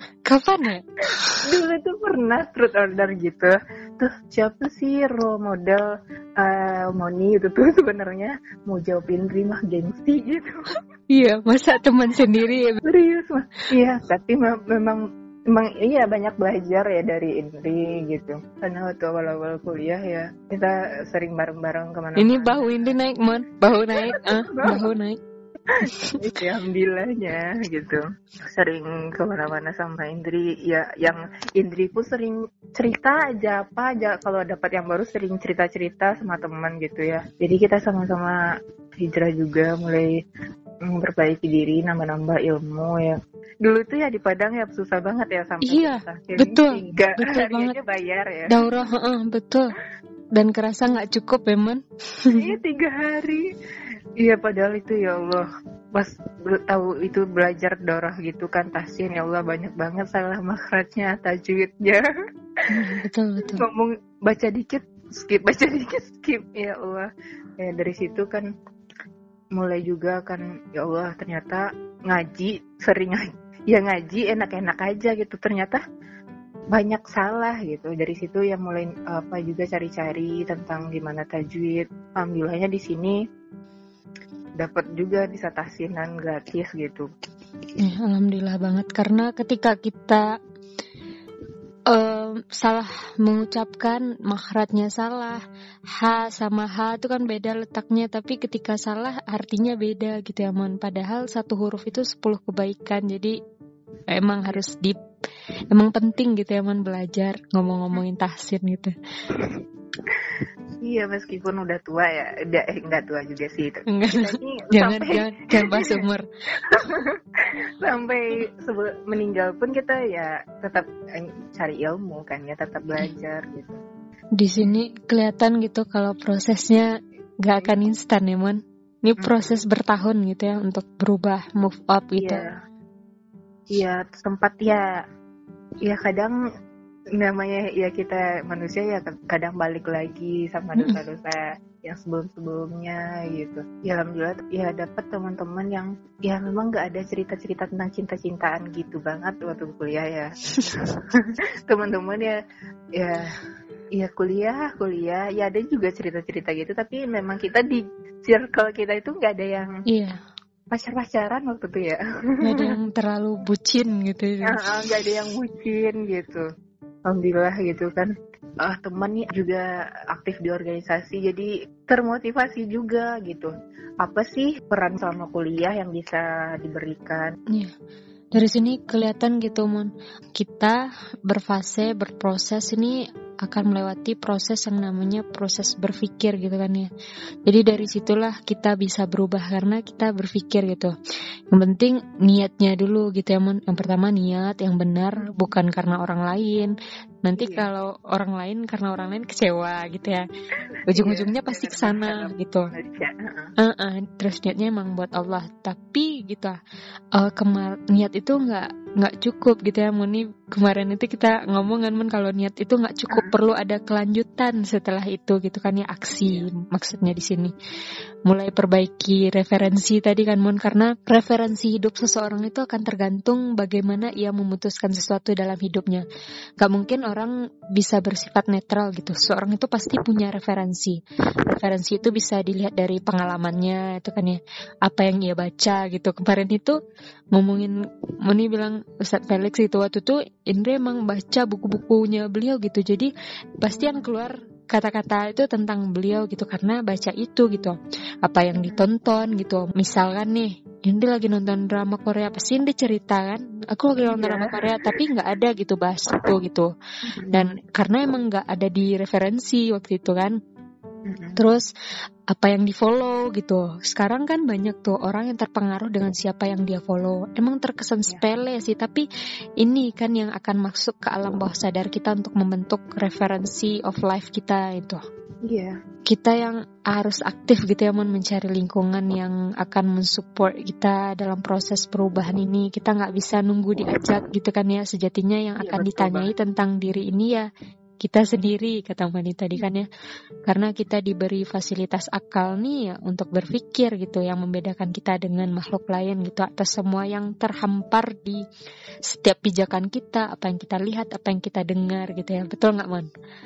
Kapan ya? Dulu itu pernah truth order gitu. Tuh siapa sih role model eh, Moni itu tuh sebenarnya mau jawabin terima gengsi gitu. Iya masa teman sendiri ya Serius mah. Iya, tapi me- memang memang iya banyak belajar ya dari Indri gitu. Karena waktu awal-awal kuliah ya kita sering bareng-bareng ke mana Ini bahu ini naik Mon Bahu naik ah, Bahu naik ya, alhamdulillahnya gitu. Sering ke mana-mana sama Indri. Ya, yang Indri pun sering cerita aja apa aja kalau dapat yang baru sering cerita-cerita sama teman gitu ya. Jadi kita sama-sama hijrah juga mulai memperbaiki diri, nambah-nambah ilmu ya. Dulu tuh ya di Padang ya susah banget ya sampai Iya, betul, tiga betul banget. bayar ya. Daurah heeh, betul Dan kerasa nggak cukup ya Mon Iya tiga hari. Iya padahal itu ya Allah pas tahu itu belajar dorah gitu kan tasin ya Allah banyak banget salah makhrajnya tajwidnya Betul betul ngomong baca dikit skip baca dikit skip ya Allah ya dari situ kan mulai juga kan ya Allah ternyata ngaji sering ya ngaji enak-enak aja gitu. Ternyata banyak salah gitu. Dari situ yang mulai apa juga cari-cari tentang gimana tajwid. Alhamdulillahnya di sini dapat juga disertasinan gratis gitu. Ya, alhamdulillah banget. Karena ketika kita um, salah mengucapkan makhrajnya salah. H sama h itu kan beda letaknya tapi ketika salah artinya beda gitu ya mon. Padahal satu huruf itu 10 kebaikan jadi emang harus di emang penting gitu ya mon belajar ngomong-ngomongin tahsin gitu Iya meskipun udah tua ya, udah eh enggak tua juga sih itu. Enggak. jangan sampai jangan jangan bahas umur sampai sebelum meninggal pun kita ya tetap eh, cari ilmu kan ya, tetap belajar gitu. di sini kelihatan gitu kalau prosesnya gak akan instan ya mon ini Hmm. proses bertahun gitu ya untuk berubah move up gitu Iya. Iya, sempat ya ya kadang namanya ya kita manusia ya kadang balik lagi sama Mm-mm. dosa-dosa yang sebelum-sebelumnya gitu. Ya alhamdulillah ya dapat teman-teman yang ya memang nggak ada cerita-cerita tentang cinta-cintaan gitu banget waktu kuliah ya. teman-teman ya ya ya kuliah kuliah ya ada juga cerita-cerita gitu tapi memang kita di circle kita itu nggak ada yang iya pacar-pacaran waktu itu ya nggak ada yang terlalu bucin gitu ya. Nggak ada yang bucin gitu alhamdulillah gitu kan ah teman nih juga aktif di organisasi jadi termotivasi juga gitu apa sih peran selama kuliah yang bisa diberikan Iya. Dari sini kelihatan gitu, Mon. Kita berfase, berproses ini akan melewati proses yang namanya proses berpikir gitu kan ya. Jadi dari situlah kita bisa berubah karena kita berpikir gitu. Yang penting niatnya dulu gitu ya, Mon. Yang pertama niat yang benar bukan karena orang lain. Nanti Iya. kalau orang lain karena orang lain kecewa gitu ya. Ujung-ujungnya Iya, pasti ke sana gitu. Ah. Uh-uh, terus niatnya emang buat Allah tapi gitu uh, kemar niat itu nggak nggak cukup gitu ya Muni. Kemarin itu kita ngomong kan kalau niat itu nggak cukup perlu ada kelanjutan setelah itu gitu kan ya aksi maksudnya di sini. Mulai perbaiki referensi tadi kan Mun karena referensi hidup seseorang itu akan tergantung bagaimana ia memutuskan sesuatu dalam hidupnya. Gak mungkin orang bisa bersifat netral gitu. Seseorang itu pasti punya referensi. Referensi itu bisa dilihat dari pengalamannya itu kan ya apa yang ia baca gitu. Kemarin itu ngomongin Moni bilang Ustadz Felix itu waktu itu Indra emang baca buku-bukunya beliau gitu. Jadi pasti yang keluar kata-kata itu tentang beliau gitu karena baca itu gitu. Apa yang ditonton gitu. Misalkan nih Indra lagi nonton drama Korea pasti Indra cerita kan? Aku lagi nonton Iya. drama Korea tapi nggak ada gitu bahas itu gitu. Dan karena emang nggak ada di referensi waktu itu kan Terus apa yang di follow gitu. Sekarang kan banyak tuh orang yang terpengaruh dengan siapa yang dia follow. Emang terkesan Ya. sepele sih tapi ini kan yang akan masuk ke alam bawah sadar kita untuk membentuk referensi of life kita itu. Iya, kita yang harus aktif gitu ya Mon mencari lingkungan yang akan mensupport kita dalam proses perubahan ini. Kita nggak bisa nunggu diajak gitu kan ya sejatinya yang Iya, akan ditanyai tentang diri ini ya kita sendiri kata Mani tadi kan ya karena kita diberi fasilitas akal nih ya untuk berpikir gitu yang membedakan kita dengan makhluk lain gitu atas semua yang terhampar di setiap pijakan kita apa yang kita lihat apa yang kita dengar gitu ya betul nggak Mon?